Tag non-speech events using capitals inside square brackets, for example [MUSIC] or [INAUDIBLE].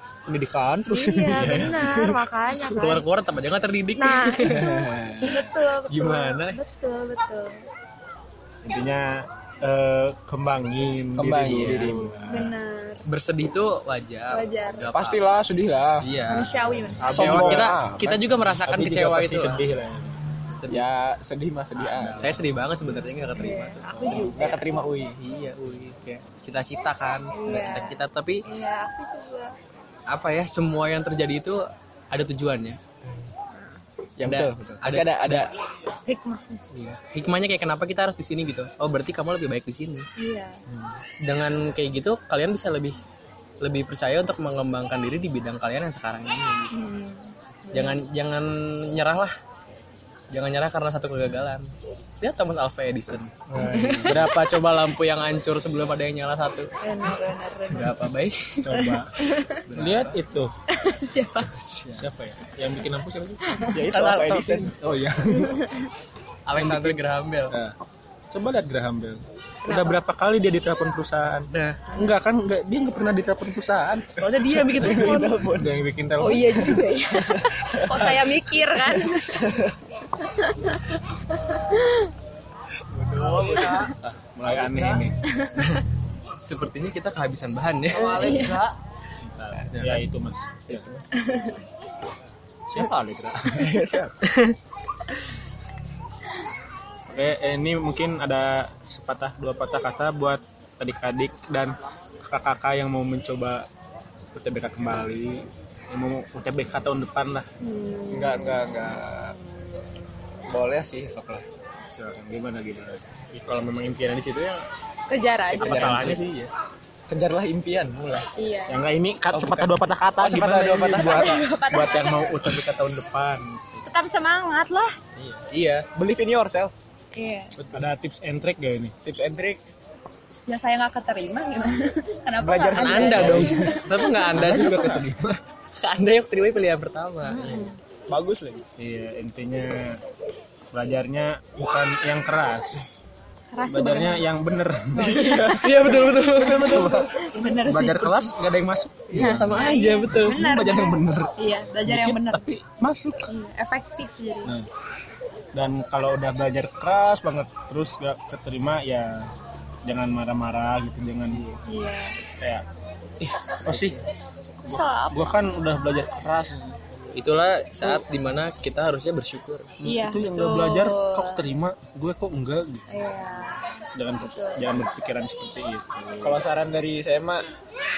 pendidikan terus [LAUGHS] iya benar makanya kan keluar-keluar tetap aja nggak terdidik nah itu betul betul Gimana? betul betul intinya eh, kembangin, Iya. Kembangin. diri dirimu benar bersedih tuh wajar Wajar. Nggak apa-apa. Pastilah sedih lah. iya manusiawi manusiawi. kecewa Sombong Ah, kita amat. kita juga Tapi Ah, merasakan juga kecewa pasti itu lah. sedih lah ya. Sedih. Ya sedih mah sedih ah. saya sedih banget sebenarnya nggak keterima Iya, tuh aku Sedih. juga Gak keterima UI. iya ui kayak cita-cita kan Iya. cita-cita kita tapi iya aku juga apa ya semua yang terjadi itu ada tujuannya Ya betul. Ada. Ada. Masih ada ada hikmah iya. hikmahnya kayak kenapa kita harus di sini gitu oh berarti kamu lebih baik di sini iya dengan kayak gitu kalian bisa lebih lebih percaya untuk mengembangkan diri di bidang kalian yang sekarang ini gitu. Hmm. jangan jangan nyerah lah jangan nyerah karena satu kegagalan lihat Thomas Alva Edison berapa coba lampu yang hancur sebelum ada yang nyala satu benar benar benar berapa baik coba lihat itu siapa [LAUGHS] siapa ya yang bikin lampu siapa sih ya itu apa Edison. oh [LAUGHS] iya Alexander Graham Bell Nah, coba lihat Graham Bell udah berapa kali dia ditelepon perusahaan nah enggak kan enggak dia nggak pernah ditelepon perusahaan soalnya dia yang bikin telepon udah yang bikin telepon oh iya juga ya [LAUGHS] kok saya mikir kan Ah, mulai aneh ini sepertinya kita kehabisan bahan ya ya itu mas Ya. siapa [LAUGHS] Alegra oke eh, ini mungkin ada sepatah dua patah kata buat adik-adik dan kakak-kakak yang mau mencoba UTBK kembali yang mau UTBK tahun depan lah Hmm. Enggak enggak enggak. Boleh sih sok lah. silakan gimana gimana Ya, kalau memang impian di situ ya kejar aja apa salahnya sih ya Kejarlah impian mulai. iya yang enggak ini kat, Oh, sepatah dua patah kata sepatah gimana dua ini [LAUGHS] patah buat kata. buat yang mau UTBK tahun depan tetap semangat lah iya Believe in yourself. iya ada tips and trick gak ini Tips and trick. ya saya nggak keterima [LAUGHS] gimana kenapa Belajar nggak Kan anda dong kenapa nggak anda sih nggak keterima anda yang keterima pilihan pertama Bagus lagi. Iya, intinya belajarnya bukan yang keras, Keras Belajarnya yang bener. [LAUGHS] Iya betul betul betul betul. bener sih. Nah, Belajar kelas nggak ada yang masuk. Iya sama aja betul. Bener, Belajar yang bener. Iya, belajar yang Dikit, bener. Tapi masuk. Iya, efektif jadi. Nah. Dan kalau udah belajar keras banget terus gak keterima ya jangan marah-marah gitu jangan Iya. kayak ih apa sih Aku salah apa? gua kan udah belajar keras Itulah saat dimana kita harusnya bersyukur. Nah, Iya, Hmm, itu yang gak betul. belajar kok terima gue kok enggak gitu Iya. jangan jangan berpikiran seperti itu Kalau saran dari saya mah